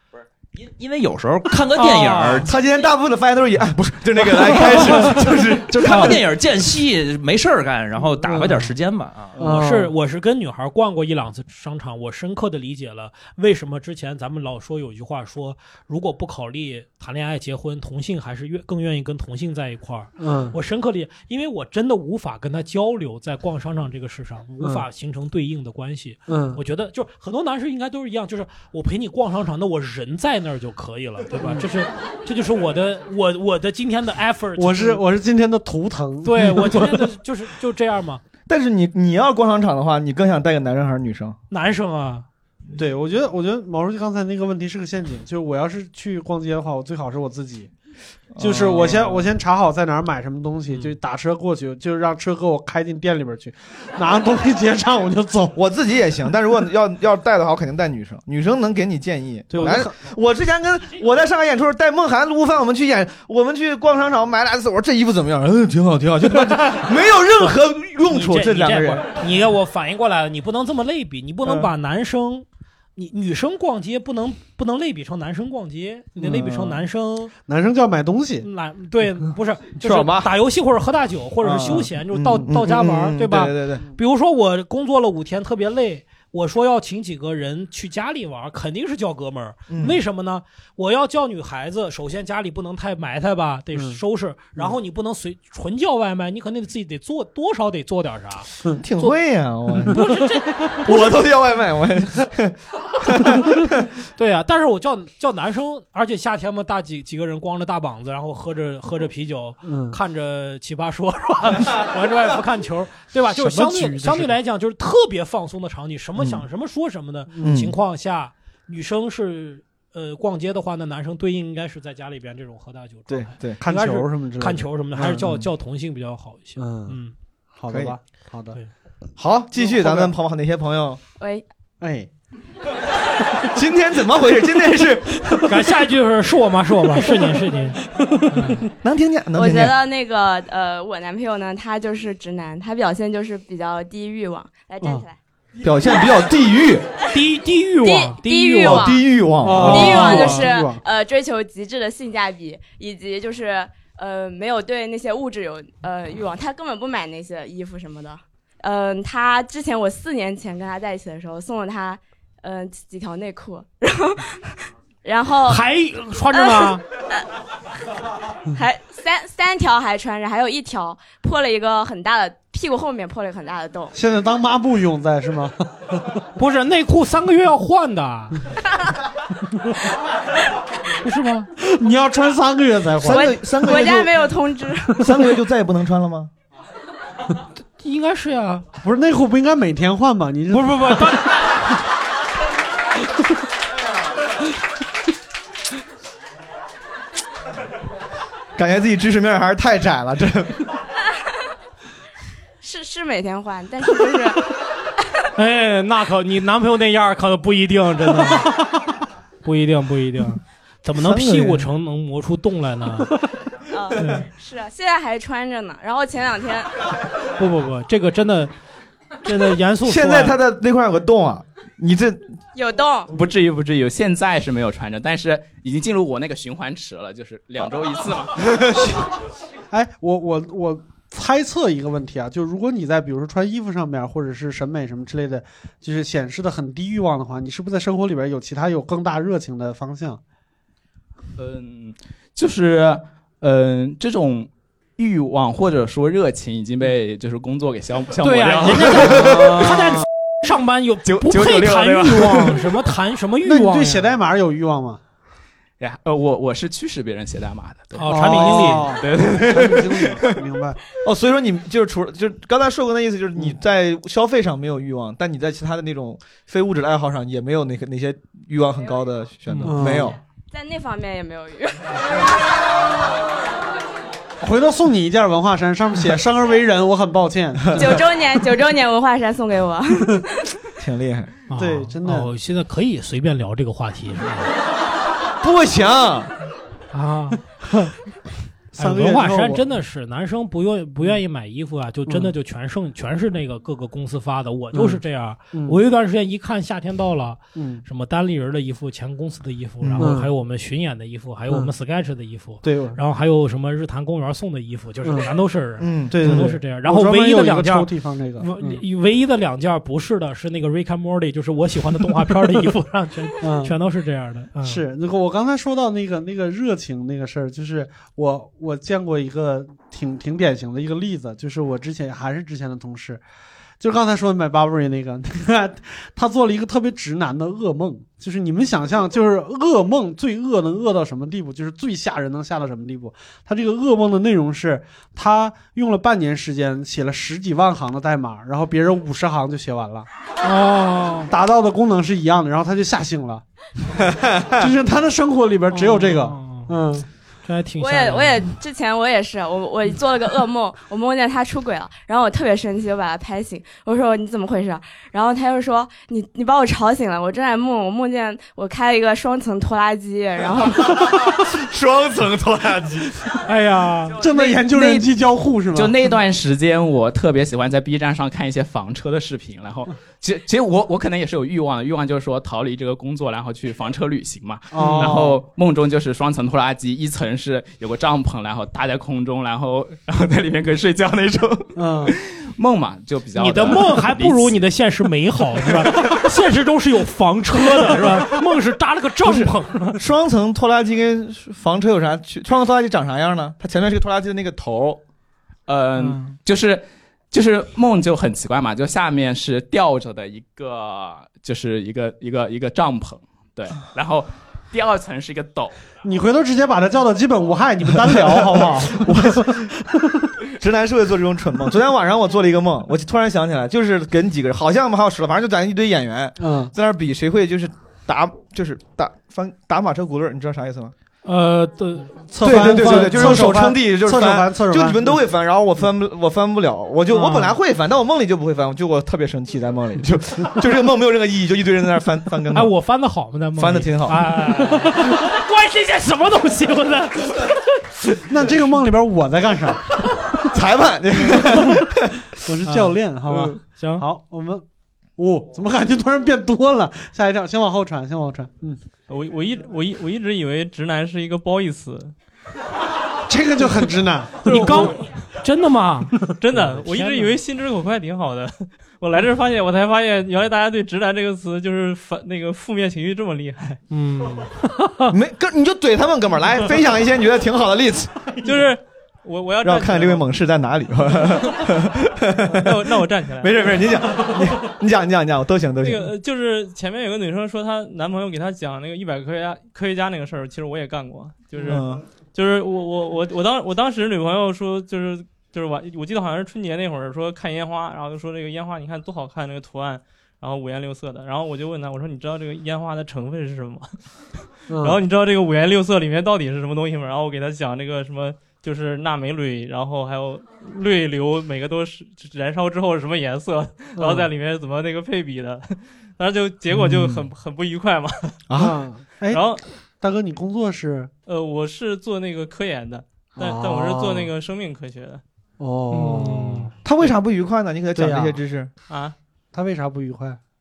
因为有时候看个 电影儿，啊哦他今天大部分的发言都是以哎 不是 就那个来开始，就是就看个电影儿间隙没事儿干，然后打发点时间吧嗯啊。我哦是我是跟女孩逛过一两次商场，我深刻的理解了为什么之前咱们老说有句话说，如果不考虑谈恋爱、结婚，同性还是愿更愿意跟同性在一块儿。嗯我深刻理解，因为我真的无法跟他交流，在逛商场这个事上无法形成对应的关系。嗯我觉得就是很多男生应该都是一样，就是我陪你逛商场，那我人在那儿就可以了，对嗯吧？这是这就是我的我我的今天的 effort。我是我是今天的 图腾。对我今 天的就是就这样嘛。但是你你要逛商场的话，你更想带个男生还是女生？男生啊，对我觉得我觉得毛书记刚才那个问题是个陷阱，就是我要是去逛街的话，我最好是我自己。啊就是我先我先查好在哪儿买什么东嗯西，就打车过去，就让车给我开进店里边去，拿着东西结账我就走。 我自己也行，但如果要要带的话，我肯定带女生，女生能给你建议。对我男就很我之前跟我在上海演出时候带孟涵、卢帆，我们去演，我们去逛商场买俩，我说这衣服怎么样？嗯，挺好，挺好，就 没有任何用处。这两个人，你给我反应过来了，你不能这么类比，你嗯不能把男生。你女生逛街不能不能类比成男生逛街，你得类比成男生男生就要买嗯东西，懒对不 是去就是网吧打游戏或者喝大酒或者是休闲，就是到到家玩儿，嗯对吧？对对对比如说我工作了五天特别累，我说要请几个人去家里玩，肯定是叫哥们儿。嗯为什么呢？我要叫女孩子，首先家里不能太埋汰吧，嗯得收拾。然后你不能随纯叫外卖，你肯定得自己得做，多少得做点啥。 挺会呀、我不是这，我都叫外卖，我对啊，但是我叫叫男生，而且夏天嘛，大几几个人光着大膀子，然后喝着喝着啤酒，嗯看着奇葩说是 吧？完之外不看球，对吧？就是什相么局这对是相对来讲，就是特别放松的场景，什么想什么说什么的嗯情况下，女生是呃逛街的话，那男生对应应该是在家里边这种喝大酒状态，对对看应该是球什么之类的看球什么的，还是叫嗯叫同性比较好一些。嗯嗯，，好的吧，好的， 好，继续，后咱面们跑跑哪些朋友？喂，哎， 今天怎么回事？今天是 赶下一句是是我吗？是我吗？是您是您， 能听见，能我听觉见。得那个呃，我男朋友呢，他就是直男，他表现就是比较低欲望。哎来哦站起来，表现比较地狱，低低欲望低低欲欲望哦低欲望，低欲哦望就低欲是望呃追求极致的性价比，以及就是呃没有对那些物质有呃欲望，他根本不买那些衣服什么的。嗯、他之前我四年前跟他在一起的时候，送了他嗯、呃几条内裤，然后 然后还穿着吗？ 还三三条还穿着，还有一条破了一个很大的屁股后面破了一个很大的洞。现在当抹布用在是吗？ 不是内裤三个月要换的，是吗？你要穿三个月才换， 三个三个月国家就没有通知，三个月就再也不能穿了吗？应该是呀、啊，不是内裤不应该每天换吗？你不不不， 感觉自己知识面还是太窄了，这是是每天换，但是就是 哎，那可你男朋友那样可不一定，真的不一定，不一定，怎么能屁股成能磨出洞来呢？呃是啊，现在还穿着呢。然后前两天不不不，这个真的真的 严肃说啊。现在他的那块有个洞啊，你这有洞，不至于，不至于。现在是没有穿着，但是已经进入我那个循环池了，就是两周一 次嘛。 哎，我我我猜测一个问题啊，就如果你在比如说穿衣服上面，或者是审美什么之类的，就是显示的很低欲望的话，你是不是在生活里边有其他有更大热情的方向？嗯，就是嗯，这种欲望或者说热情已经被就是工作给消消磨嗯对掉呀、了。人 家 在他在 上班有不配996谈对吧欲望，什么谈什么欲望啊呀？代码有欲望吗？呀，呃，我我是驱使别人写代码的。对哦产品经理哦对对对，经理，明白。哦，所以说你就是除了就是刚才硕哥那意思，就是你在消费上没有欲望，但你在其他的那种非物质的爱好上也没有那个那些欲望很高的选择，嗯没有。在那方面也没有遇。回头送你一件文化衫，上面 写“生而为人，我很抱歉”。 九 周年，九周年文化衫送给我。挺厉害，对，真的。哦，现在 可以随便聊这个话题是吧？不行啊！哎三个月文化之后衫我嗯真的是男生不愿不愿意买衣服啊，就真的就全剩、全是那个各个公司发的。我就是这样，嗯嗯我有一段时间一看夏天到了，嗯什么单立人的衣服、前公司的衣服，嗯然后还有我们巡演的衣服，还有我们 Sketch 的衣服，对然后还有什么日坛公园送的衣服，就是嗯全都是，嗯对对全对都是这样。然后我专门唯一有的一个两件抽屉放这个嗯唯唯一的两件不是的是那个 Rick and Morty，就是我喜欢的动画片的衣 服上全、嗯全都是这样的。嗯、是那个我刚才说到那个那个热情那个事儿，就是我我见过一个挺挺典型的一个例子，就是我之前还是之前的同事，就是刚才说的买 Burberry 那个， 他做了一个特别直男的噩梦，就是你们想象，就是噩梦最恶能恶到什么地步，就是最吓人能吓到什么地步。他这个噩梦的内容是他用了半年时间写了十几万行的代码，然后别人五十行就写完了，哦，达到的功能是 一样的，然后他就吓醒了。就是他的生活里边只有这个。嗯，哦这还挺我吓人也的我也之前我也是，我我做了个噩梦，我梦见他出轨了，然后我特别生气，我把他拍醒，我说你怎么回事？啊然后他又说你你把我吵醒了，我正在梦，我梦见我开了一个双层拖拉机，然后双层拖拉机， 哎呀，这么研究人机交互是吗？就那段时间，我特别喜欢在 B 站上看一些房车的视频，然 后其其实我我可能也是有欲望的，欲望就是说逃离这个工作，然后去房车旅行嘛。哦然后梦中就是双层拖拉机，一层是有个帐篷，然后搭在空中，然后然后在里面可以睡觉那种。嗯， 梦嘛就比较你的梦还不如你的现实美好，是吧？ 现实中是有房车的，是吧？梦是搭了个帐篷。 双层拖拉机跟房车有啥区？双层拖拉机长啥样呢？它前面是个拖拉机的那个头，嗯，就是就是梦就很奇怪嘛，就下面是吊着的一个，就是一个一个一个帐篷，对，然后第二层是一个斗，你回头直接把他叫到基本无害，你们单 聊好不好？直男是会做这种蠢梦。昨天晚上我做了一个梦，我突然想起来，就是跟几个人，好像我们还有十了，反正就咱一堆演员，嗯，在那儿比谁会就是打，就是打翻打马车轱辘，你知道啥意思吗？呃，对，对对对对对，就是手撑地就是翻，嗯就你们都会翻，然后我翻不我翻不了，我就我本来会翻，但我梦里就不会翻，就我特别生气，在梦里就就这个梦没有任何意义，就一堆人在那儿翻翻跟头。哎，我翻的好吗？在梦里翻得挺好哎， 关心些什么东西？我的，那这个梦里边我在干 啥？裁判， 我是教练，啊好吧嗯？行，好，我们，哦，怎么感觉突然变多了？下一站，先往后传，先往后传。嗯，我我一我一我一直以为直男是一个褒义词，这个就很直男。 你刚真的 吗？真的，我一天直哪以为心直口快挺好的， 我来这儿发现，我才发现原来大家对直男这个词就是反那个负面情绪这么厉害。嗯，没哥你就怼他们哥们儿来分享一些你觉得挺好的例子，就是我我要让站我起来看看这位猛士在哪里。 那我那我站起来。没事没事，你讲你你 讲你讲你讲，都行都那行。个呃就是前面有个女生说她男朋友给她讲那个一百科学家科学家那个事儿，其实我也干过，就是、嗯就是我我我我当我当时女朋友说就是就是我我记得好像是春节那会儿说看烟花，然后就说这个烟花你看多好看那个图案，然后五颜六色的，然后我就问她我说你知道这个烟花的成分是什么吗？ 嗯然后你知道这个五颜六色里面到底是什么东西吗？然后我给他讲这个什么，就是钠镁铝，然后还有氯硫，每个都是燃烧之后是什么颜色，嗯嗯然后在里面怎么那个配比的，然后就结果就很、很不愉快嘛。 啊，哎，然后大哥，你工作是？呃，我是做那个科研的，但、但我是做那个生命科学的哦，他为啥不愉快呢？你给他讲对呀这些知识，啊，他为啥不愉快？